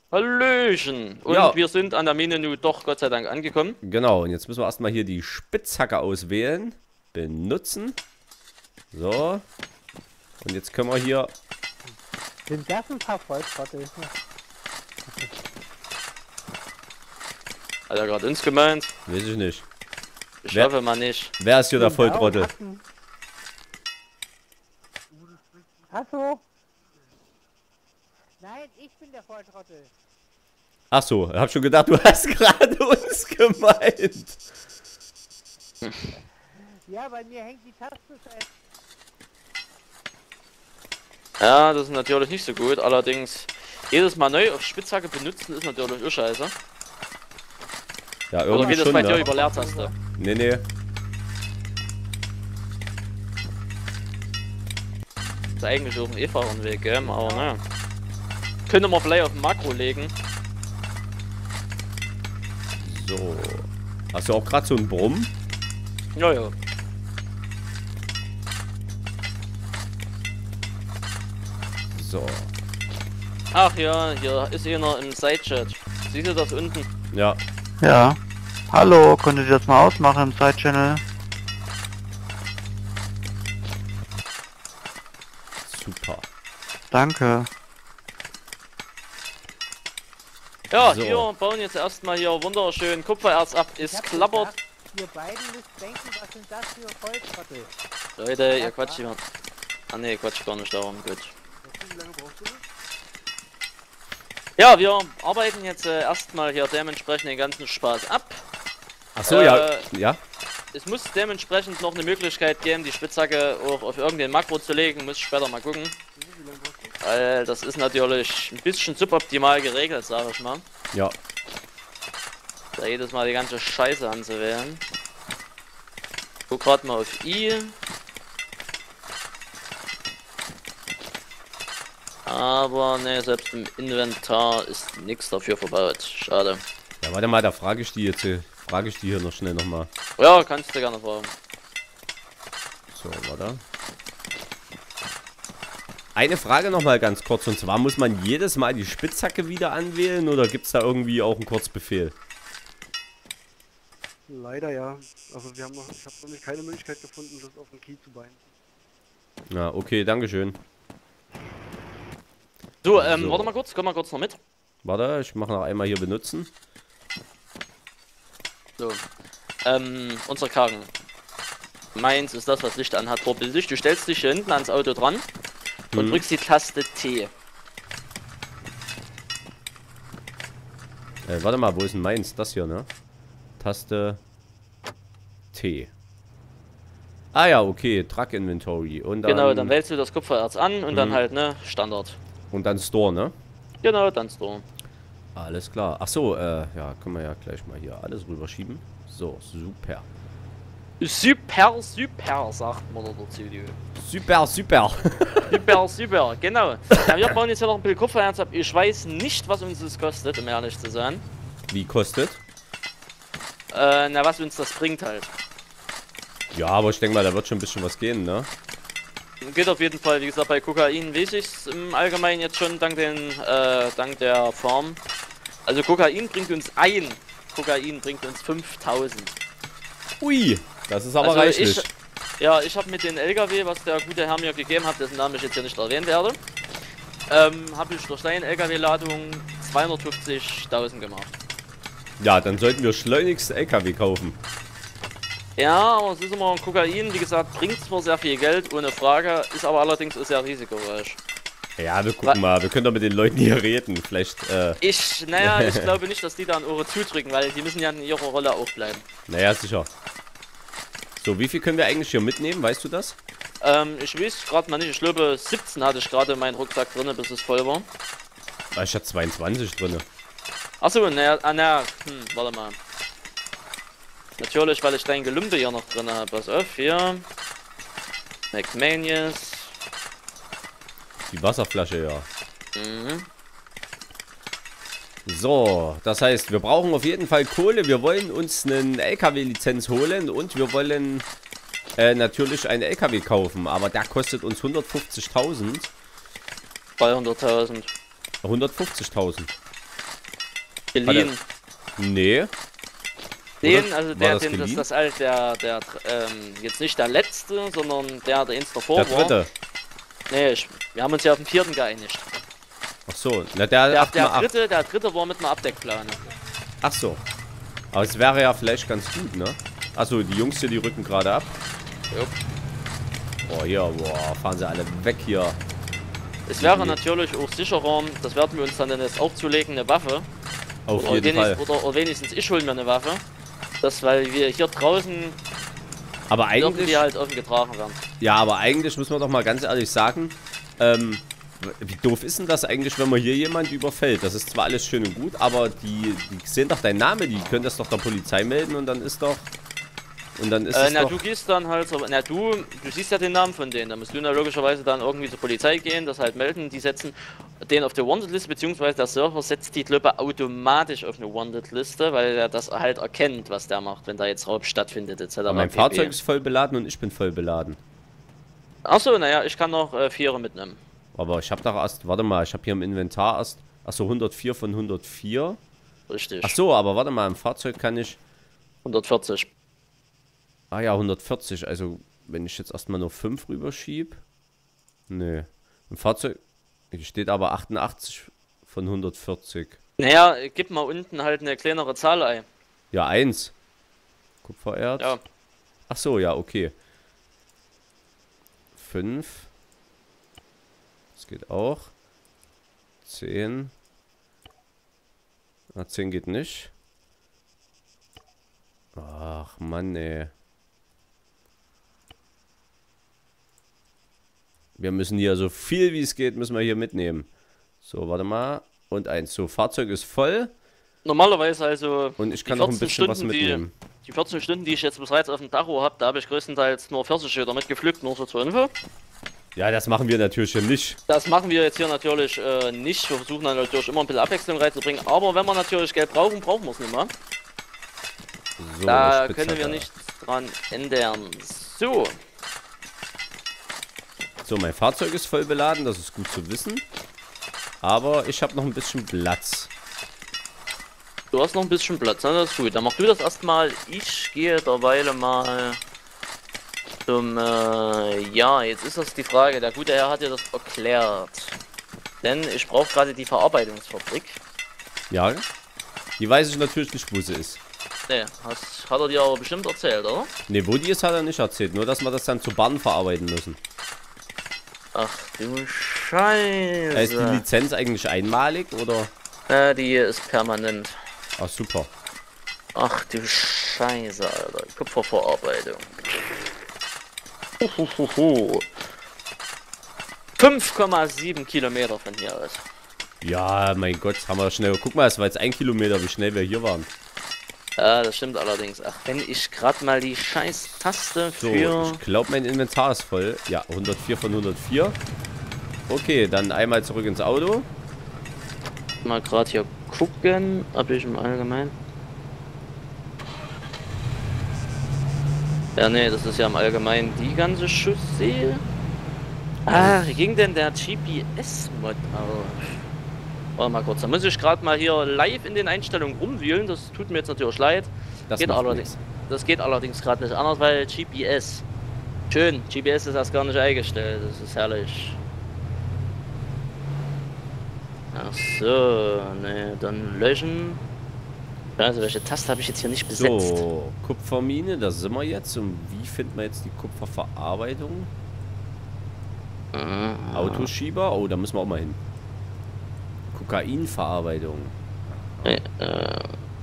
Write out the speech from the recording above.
Hallöchen! Und Ja. wir sind an der Mine nu doch Gott sei Dank angekommen. Genau, und jetzt müssen wir erstmal hier die Spitzhacke auswählen. Benutzen. So. Und jetzt können wir hier... Sind das ein paar Volltrottel? Hat er gerade uns gemeint. Weiß ich nicht. Ich Wer- hoffe mal nicht. Wer ist hier der Volltrottel? Achso. Nein, ich bin der Volltrottel. Ach so, ich hab schon gedacht, du hast gerade uns gemeint. Ja, bei mir hängt die Taste fest. Ja, das ist natürlich nicht so gut. Allerdings, jedes Mal neu auf Spitzhacke benutzen ist natürlich auch scheiße. Ja, Oder irgendwie geht das schon, bei dir ne? über Leertaste? Nee, nee. Das ist eigentlich auf dem einfachen Weg, gell? Aber naja. Könnte man vielleicht auf den Makro legen. So. Hast du auch gerade so einen Brumm? Ja, ja. So. Ach ja, hier ist einer im Sidechat. Siehst du das unten? Ja. Ja. Hallo, könntet ihr das mal ausmachen im Side-Channel? Super. Danke. Ja, So. hier bauen jetzt erstmal hier wunderschön Kupfererz ab. Hab klappert. Ihr beiden müsst denken, was sind das für Volltrottel? Leute, ihr quatscht hier. Ah ne, quatsch gar nicht darum, gut. Ja, wir arbeiten jetzt äh, erstmal hier dementsprechend den ganzen Spaß ab. Ach so, Äh, ja. Ja. Es muss dementsprechend noch eine Möglichkeit geben, die Spitzhacke auch auf irgendein Makro zu legen. Muss ich später mal gucken. Weil das ist natürlich ein bisschen suboptimal geregelt, sage ich mal. Ja. Da jedes Mal die ganze Scheiße anzuwählen. Guck gerade mal auf I. Aber ne, selbst im Inventar ist nichts dafür verbaut. Schade. Ja, warte mal, da frage ich die jetzt. äh, Frage ich die hier noch schnell nochmal. Ja, kannst du gerne fragen. So, warte. Eine Frage nochmal ganz kurz. Und zwar, muss man jedes Mal die Spitzhacke wieder anwählen oder gibt es da irgendwie auch einen Kurzbefehl? Leider ja. Also wir haben noch, ich habe noch nicht keine Möglichkeit gefunden, das auf den Key zu binden. Ja, okay, dankeschön. So, ähm, So. warte mal kurz, komm mal kurz noch mit. Warte, ich mache noch einmal hier benutzen. So. Ähm, unser Kragen. Meins ist das, was Licht anhat, vorbildlich. Du stellst dich hier hinten ans Auto dran und Mhm. drückst die Taste T. Äh, warte mal, wo ist denn meins? Das hier, ne? Taste T. Ah ja, okay, Truck Inventory. Und dann, Genau, dann wählst du das Kupfererz an und dann Mhm. halt, ne, Standard. und dann Store, ne? Genau, dann Store. Alles klar. Ach so, äh, ja, können wir ja gleich mal hier alles rüberschieben. So, super. Super, super, sagt man dazu. du. Super, super. Super, super, genau. Ja, wir bauen jetzt ja noch ein bisschen Kupfererz ab. Ich weiß nicht, was uns das kostet, um ehrlich zu sein. Wie kostet? Äh, na, was uns das bringt halt. Ja, aber ich denke mal, da wird schon ein bisschen was gehen, ne? Geht auf jeden Fall, wie gesagt, bei Kokain weiß ich's im Allgemeinen jetzt schon dank den, äh, dank der Farm. Also Kokain bringt uns ein. Kokain bringt uns 5000. Ui, das ist aber Also reichlich. ich, ja, ich habe mit den LKW, was der gute Herr mir gegeben hat, dessen Namen ich jetzt hier nicht erwähnen werde, ähm, habe ich durch seine LKW-Ladung 250.000 gemacht. Ja, dann sollten wir schleunigst LKW kaufen. Ja, aber es ist immer Kokain, wie gesagt, bringt zwar sehr viel Geld, ohne Frage, ist aber allerdings auch sehr risikoreich. Ja, wir gucken mal. Wir können doch mit den Leuten hier reden. Vielleicht, äh, Ich, naja, ich glaube nicht, dass die da ein Ohr zudrücken, weil die müssen ja in ihrer Rolle auch bleiben. naja, sicher. So, wie viel können wir eigentlich hier mitnehmen? Weißt du das? Ähm, ich weiß gerade mal nicht, ich glaube 17 hatte ich gerade in meinen Rucksack drin, bis es voll war. Ah, Ich hatte 22 drin. Achso, naja, ah, na, hm, warte mal. Natürlich, weil ich dein Gelümpe hier noch drin habe. Pass auf, hier. McManius. Die Wasserflasche, ja. Mhm. So, das heißt, wir brauchen auf jeden Fall Kohle. Wir wollen uns eine LKW-Lizenz holen und wir wollen äh, natürlich einen LKW kaufen, aber der kostet uns 150.000. 300.000. 150.000. Geliehen. Nee. Den, also der, das den, das, das halt der, der, ähm, jetzt nicht der letzte, sondern der, der eins davor Der war. dritte. Nee, ich, wir haben uns ja auf den vierten geeinigt. Ach so, na der, Der, 8 der mal 8. dritte, der dritte war mit einer Abdeckplane. Ach so. Aber es wäre ja vielleicht ganz gut, ne? Achso, die Jungs hier, die rücken gerade ab. Jupp. Oh, hier, boah, fahren sie alle weg hier. Es wäre Mhm. natürlich auch sicherer, das werden wir uns dann jetzt auch zulegen, eine Waffe. Auf Oder, jeden Fall. wenigstens, oder, oder wenigstens ich hole mir eine Waffe. Das, weil wir hier draußen Aber eigentlich, irgendwie halt offen getragen werden. ja, aber eigentlich muss man doch mal ganz ehrlich sagen, ähm, wie doof ist denn das eigentlich, wenn man hier jemand überfällt? Das ist zwar alles schön und gut, aber die, die sehen doch deinen Namen, die können das doch der Polizei melden und dann ist doch, und dann ist Äh, es na, doch, du gehst dann halt, so, na, du, du siehst ja den Namen von denen. Da musst du na logischerweise dann irgendwie zur Polizei gehen, das halt melden. Die setzen den auf die Wanted-Liste, beziehungsweise der Server setzt die Glöppe automatisch auf eine Wanted-Liste, weil er das halt erkennt, was der macht, wenn da jetzt Raub stattfindet, etc. mein. Fahrzeug ist voll beladen und ich bin voll beladen. Achso, naja, ich kann noch äh, Viere mitnehmen. Aber ich habe doch erst, warte mal, ich habe hier im Inventar erst, achso, 104 von 104. Richtig. Ach so, aber warte mal, im Fahrzeug kann ich, 140. ah ja, 140, also wenn ich jetzt erstmal nur 5 rüberschieb. Nee, im Fahrzeug hier steht aber 88 von 140. Naja, gib mal unten halt eine kleinere Zahl ein. Ja, 1. Kupfererz. Ja. Ach so, ja, okay. 5. Das geht auch. 10. Ah, 10 geht nicht. Ach, Mann, ey. Wir müssen hier so viel wie es geht, müssen wir hier mitnehmen. So, warte mal. Und eins. So, Fahrzeug ist voll. Normalerweise also. Und ich die kann noch ein 14 bisschen was Stunden, die- mitnehmen. Die 14 Stunden, die ich jetzt bereits auf dem Tacho habe, da habe ich größtenteils nur Pfirsiche damit gepflückt, nur so zur Info. Ja, das machen wir natürlich hier nicht. Das machen wir jetzt hier natürlich äh, nicht. Wir versuchen dann natürlich immer ein bisschen Abwechslung reinzubringen. Aber wenn wir natürlich Geld brauchen, brauchen wir es nicht mehr. So, Da können wir nichts dran ändern. So, So, mein Fahrzeug ist voll beladen, das ist gut zu wissen. Aber ich habe noch ein bisschen Platz. du hast noch ein bisschen Platz, ne? das ist gut. Dann mach du das erstmal. Ich gehe derweil mal zum. Äh, ja, jetzt ist das die Frage. Der gute Herr hat dir das erklärt. Denn ich brauche gerade die Verarbeitungsfabrik. Ja, die weiß ich natürlich nicht, wo sie ist. Ne, hast, hat er dir aber bestimmt erzählt, oder? Ne, wo die ist, hat er nicht erzählt. Nur, dass wir das dann zu Bahn verarbeiten müssen. Ach du Scheiße. Ist die Lizenz eigentlich einmalig oder? Äh, die ist permanent. Ah, super. Ach du Scheiße, Alter. Kupferverarbeitung. Uhuhuhu. 5,7 Kilometer von hier aus. Ja, mein Gott, haben wir schnell. Guck mal, es war jetzt ein Kilometer, wie schnell wir hier waren. Ja, das stimmt allerdings. Ach, wenn ich gerade mal die scheiß Taste So, für... ich glaube, mein Inventar ist voll. Ja, 104 von 104. Okay, dann einmal zurück ins Auto. Mal gerade hier gucken, ob ich im Allgemeinen... Ja, nee, das ist ja im Allgemeinen die ganze Chaussee. Ah, ging denn der GPS-Mod auf? Warte mal kurz, da muss ich gerade mal hier live in den Einstellungen rumwühlen. Das tut mir jetzt natürlich leid. Das geht allerdings. Das geht allerdings gerade nicht anders, weil GPS. Schön, GPS ist erst gar nicht eingestellt. Das ist herrlich. Ach so, ne, dann löschen. Also welche Taste habe ich jetzt hier nicht besetzt? So, Kupfermine, da sind wir jetzt. Und wie finden wir jetzt die Kupferverarbeitung? Ah, Autoschieber? Oh, da müssen wir auch mal hin. Kokainverarbeitung. äh, äh,